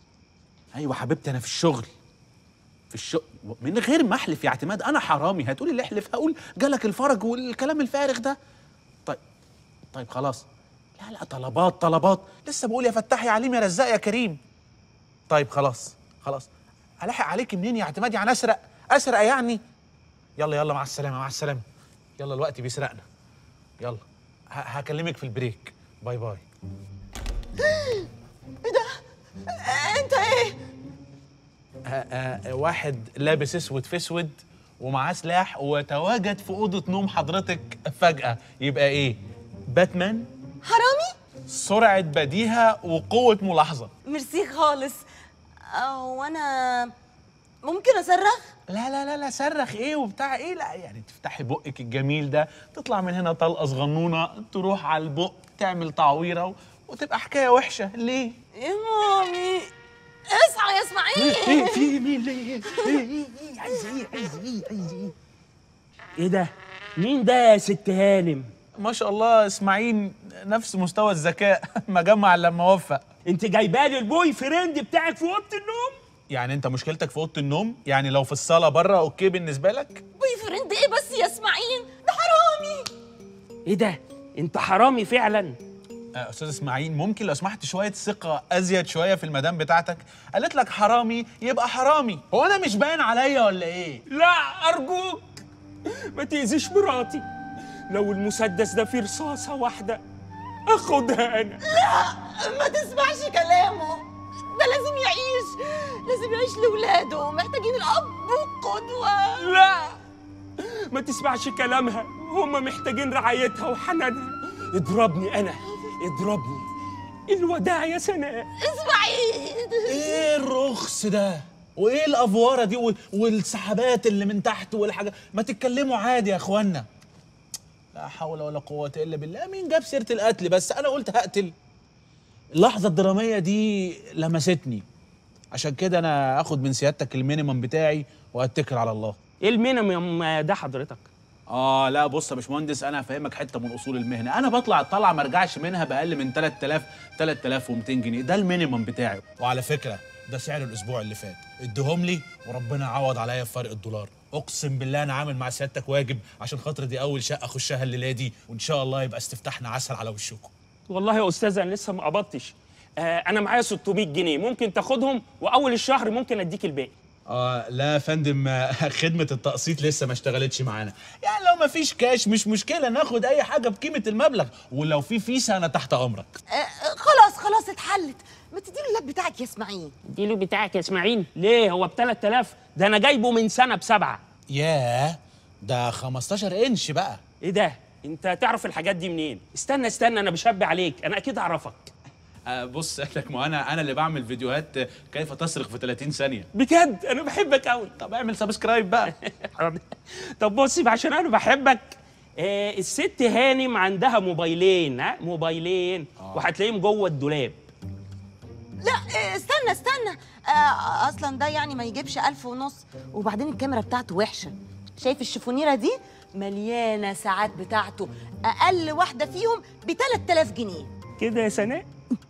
أيوه حبيبتي أنا في الشغل. في الشغل من غير ما أحلف يا اعتماد أنا حرامي. هتقولي اللي أحلف؟ هقول جالك الفرج والكلام الفارغ ده. طيب طيب خلاص. لا لا طلبات طلبات. لسه بقول يا فتاح يا عليم يا رزاق يا كريم. طيب خلاص خلاص. الحق عليك منين يا اعتماد؟ يعني أسرق أسرق يعني. يلا يلا مع السلامة مع السلامة. يلا الوقت بيسرقنا. يلا هكلمك في البريك. باي باي. أنت إيه؟ آه، آه، واحد لابس أسود في أسود ومعاه سلاح وتواجد في أوضة نوم حضرتك فجأة. يبقى إيه؟ باتمان؟ حرامي؟ سرعة بديهة وقوة ملاحظة. ميرسي خالص. هو أنا ممكن أصرخ؟ لا لا لا لا صرخ. إيه وبتاع؟ إيه؟ لا يعني تفتحي بقك الجميل ده تطلع من هنا طلقة صغنونة تروح على البق تعمل تعويرة وتبقى حكاية وحشة. ليه؟ يا مامي. اصحى يا اسماعيل. في مين؟ ليه؟ إيه إيه إيه عايز إيه؟ عايز إيه؟ عايز إيه؟ إيه ده؟ مين ده يا ست هانم؟ ما شاء الله اسماعيل نفس مستوى الذكاء. مجمع لما وفق. انت جايبالي البوي فريند بتاعك في أوضة النوم؟ يعني انت مشكلتك في أوضة النوم؟ يعني لو في الصالة بره أوكي بالنسبة لك؟ بوي فريند إيه بس يا اسماعيل؟ ده حرامي. إيه ده؟ انت حرامي فعلا. أستاذ إسماعيل ممكن لو سمحت شوية ثقة أزيد شوية في المدام بتاعتك؟ قالت لك حرامي يبقى حرامي. هو أنا مش باين عليا ولا إيه؟ لا أرجوك. ما تأذيش مراتي. لو المسدس ده فيه رصاصة واحدة أخدها أنا. ما تسمعش كلامه. ده لازم يعيش. لازم يعيش لاولاده محتاجين الأب والقدوه لا ما تسمعش كلامها. هم محتاجين رعايتها وحنانها. اضربني أنا. اضربني. الوداع يا سناء. إسماعيل. إيه الرخص ده؟ وإيه الأفوارة دي وال- والسحابات اللي من تحت والحاجة؟ ما تتكلموا عادي يا إخوانا. لا حول ولا قوة إلا بالله. مين جاب سيرة القتل؟ بس أنا قلت هقتل. اللحظة الدرامية دي لمستني. عشان كده أنا آخد من سيادتك المينيمم بتاعي وأتكل على الله. إيه المينيمم ده حضرتك؟ آه لا بص يا باشمهندس أنا هفهمك حتة من أصول المهنة. أنا بطلع الطلعة ما أرجعش منها بأقل من 3000 3200 جنيه. ده المينيمم بتاعي. وعلى فكرة ده سعر الأسبوع اللي فات. اديهم لي وربنا يعوض عليا بفرق الدولار. أقسم بالله أنا عامل مع سيادتك واجب عشان خاطر دي أول شقة أخشها الليلة دي وإن شاء الله يبقى استفتاحنا عسل على وشكم. والله يا أستاذ أنا لسه ما قبضتش. آه أنا معايا 600 جنيه. ممكن تاخدهم؟ وأول الشهر ممكن أديك الباقي. آه لا يا فندم خدمة التقسيط لسه ما اشتغلتش معانا. يعني لو ما فيش كاش مش مشكلة ناخد أي حاجة بقيمة المبلغ. ولو في فيسا أنا تحت أمرك. آه، آه، خلاص خلاص اتحلت. ما تديله اللاب بتاعك يا إسماعيل. اديله بتاعك يا إسماعيل؟ ليه؟ هو ب 3000 ده أنا جايبه من سنة بسبعة. ياه ده 15 إنش بقى. إيه ده؟ أنت تعرف الحاجات دي منين؟ استنى استنى أنا بشبه عليك. أنا أكيد أعرفك. بص قال لك ما أنا أنا اللي بعمل فيديوهات آه، كيف تصرخ في 30 ثانية. بجد؟ أنا بحبك قوي طب اعمل سبسكرايب بقى. طب بص عشان أنا بحبك آه الست هانم عندها موبايلين ها؟ موبايلين. وهتلاقيهم جوه الدولاب. لا آه، استنى استنى. آه، أصلا ده يعني ما يجيبش ألف ونص. وبعدين الكاميرا بتاعته وحشة. شايف الشفونيره دي؟ مليانة ساعات بتاعته. أقل واحدة فيهم ب 3000 جنيه. كده يا سناء؟